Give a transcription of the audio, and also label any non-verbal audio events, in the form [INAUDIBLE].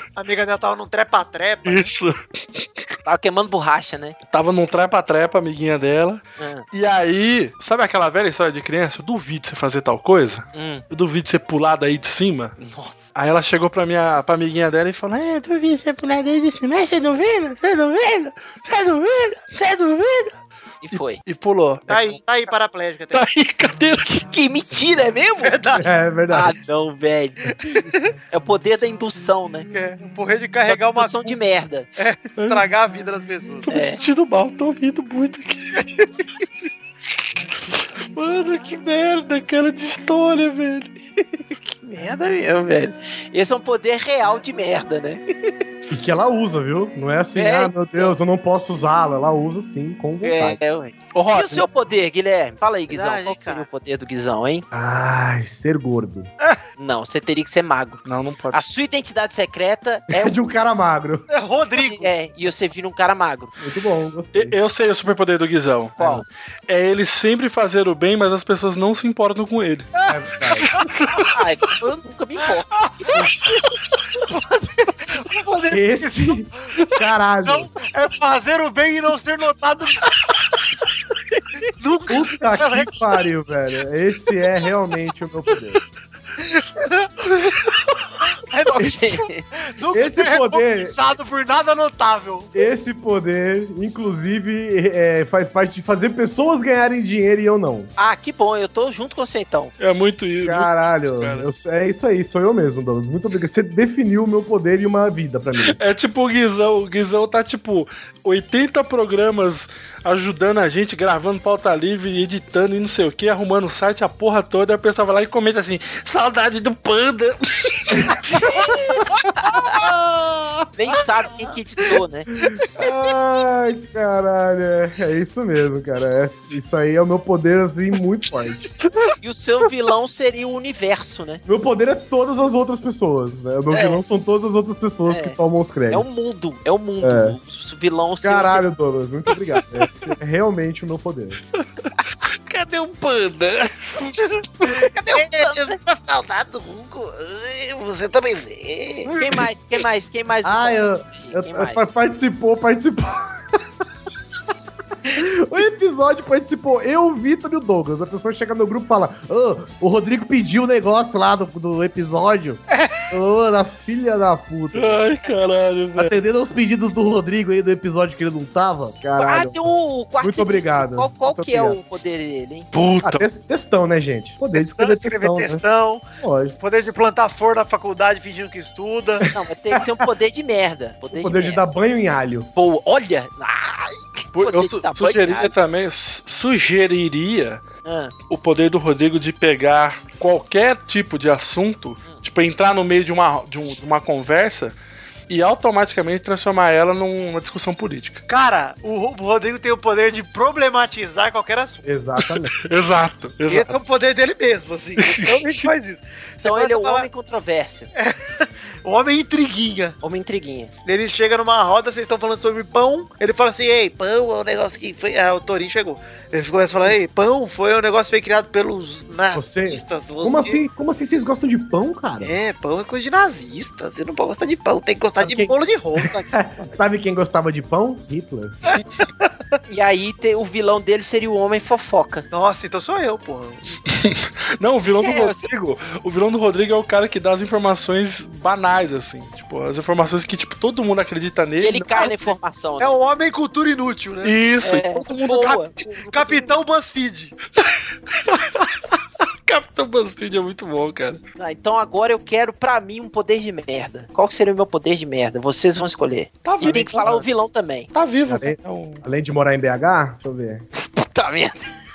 Amiga dela tava num trepa-trepa. Isso. Tava queimando borracha, né? Tava num trepa-trepa, amiguinha dela. Ah, E aí, sabe aquela velha história de criança? Eu duvido você fazer tal coisa. hum. Eu duvido você pular daí de cima. Nossa. Aí ela chegou pra minha pra amiguinha dela e falou: É, duvido você pular daí de cima. É, Você duvida? Você duvida? Você duvida? Você duvida? E [LAUGHS] foi. E pulou. Tá aí, tá aí, paraplégica. Tá aí, cadeira. Que mentira, é mesmo? É Ah, verdade. não, velho. Que isso? É o poder da indução, né? É, o porrê de Só que carregar uma indução de merda. cu- estragar a vida das pessoas. Tô me É. sentindo mal, tô rindo muito aqui. [LAUGHS] Mano, que merda, cara de história, velho. Que merda mesmo, velho. Esse é um poder real de merda, né? E que ela usa, viu? Não é assim, É, ah, meu Deus, eu não posso usá-la. Ela usa sim, com vontade. É, ué. Ô, E o Rod, seu poder, Guilherme? Fala aí, Guizão. Verdade, Qual que seria o cara. poder do Guizão, hein? Ai, ser gordo. Não, você teria que ser mago. Não, não pode A sua identidade secreta é É um. de um cara magro. É Rodrigo. É, e você vira um cara magro. Muito bom, Eu, gostei. eu sei o superpoder do Guizão. Qual? É ele sempre fazer o bem, mas as pessoas não se importam com ele. É verdade. Ah, eu nunca me importo. é. [LAUGHS] Esse. Caralho. Então, é fazer o bem e não ser notado. [LAUGHS] Nunca. [LAUGHS] Puta que pariu, velho. Esse é realmente o meu poder. Nunca Esse ser poder- recompensado por nada notável. Esse poder, inclusive, é, faz parte de fazer pessoas ganharem dinheiro e eu não. Ah, que bom, eu tô junto com você então. É muito isso. Caralho, Cara. eu- é isso aí, sou eu mesmo, Douglas. Muito obrigado. Você definiu o meu poder e uma vida pra mim. É tipo o Guizão. O Guizão tá, tipo, 80 programas ajudando a gente, gravando pauta livre, editando e não sei o que, arrumando o site, a porra toda. Aí o pessoal vai lá e comenta assim: saudade do Panda. Nem sabe quem que editou, né? Ai, caralho, é, é isso mesmo, cara. É- isso aí é o meu poder, assim, muito forte. E o seu vilão seria o universo, né? Meu poder é todas as outras pessoas, né? O meu É. vilão são todas as outras pessoas É. que tomam os É o créditos. mundo, é o mundo. É. O vilão seu Caralho, Douglas, muito obrigado. Esse é realmente o meu poder. Cadê o panda? Cadê o panda? Tá saudade do Hugo. Ai, Você também vê. Quem mais? Quem mais? Quem mais? Ah, eu- Eu- Quem eu- mais? Ah, participou, participou. [LAUGHS] O episódio participou eu, o Vitor e o Douglas. A pessoa chega no grupo e fala: "Ô, o Rodrigo pediu o negócio lá do, do episódio. É. Ô, da filha da puta. Ai, caralho, velho. Atendendo aos pedidos do Rodrigo aí do episódio que ele não tava. Ah, Caralho. tem o quarto Muito sinistro. obrigado. Qual, qual Muito que é obrigado. o poder dele, hein? Ah, Puta. tes- textão, né, gente? Poder Não escrever, escrever textão, né? textão, Lógico. poder de plantar flor na faculdade fingindo que estuda. Não, mas tem que ser um poder de [LAUGHS] merda. Poder, Poder de, de merda. dar banho em alho. Boa, olha! Ah. Ai, que Pu- poder Eu de su- Tá, dar banho, sugeriria cara. também, su- sugeriria Ah, o poder do Rodrigo de pegar qualquer tipo de assunto, tipo, entrar no meio de uma, de um- de uma conversa e automaticamente transformar ela num- numa discussão política. Cara, o Ro- o Rodrigo tem o poder de problematizar qualquer assunto. Exatamente. Exato, Esse exato. é o poder dele mesmo, assim. [LAUGHS] Então a gente faz isso. Então Você ele é o começa a homem controverso, falar, O homem intriguinha. homem intriguinha. Ele chega numa roda, vocês estão falando sobre pão. Ele fala assim: Ei, pão é um negócio que foi. Ah, o Torinho chegou. Ele começa a falar: Ei, pão foi um negócio que foi criado pelos [LAUGHS] nazistas. Você... como, assim, como assim vocês gostam de pão, cara? É, pão é coisa de nazista. Você não pode gostar de pão, tem que gostar Sabe de quem- bolo de roupa. Sabe quem gostava de pão? Hitler. E aí te- o vilão dele seria o homem fofoca. Nossa, então sou eu, porra. Não, o vilão do É, eu- Rodrigo. O vilão do Rodrigo é o cara que dá as informações banais, assim. Tipo, as informações que, tipo, todo mundo acredita E nele. ele cai na informação, né? É o homem cultura inútil, né? Isso, É, todo mundo boa. cap- Capitão BuzzFeed. Capitão BuzzFeed é muito bom, cara. Ah, então agora eu quero pra mim um poder de merda. Qual que seria o meu poder de merda? Vocês vão escolher. Tá E vivo, tem que falar o vilão também. tá vivo. Cara, É um- Além de morar em BH, deixa eu ver. Puta merda.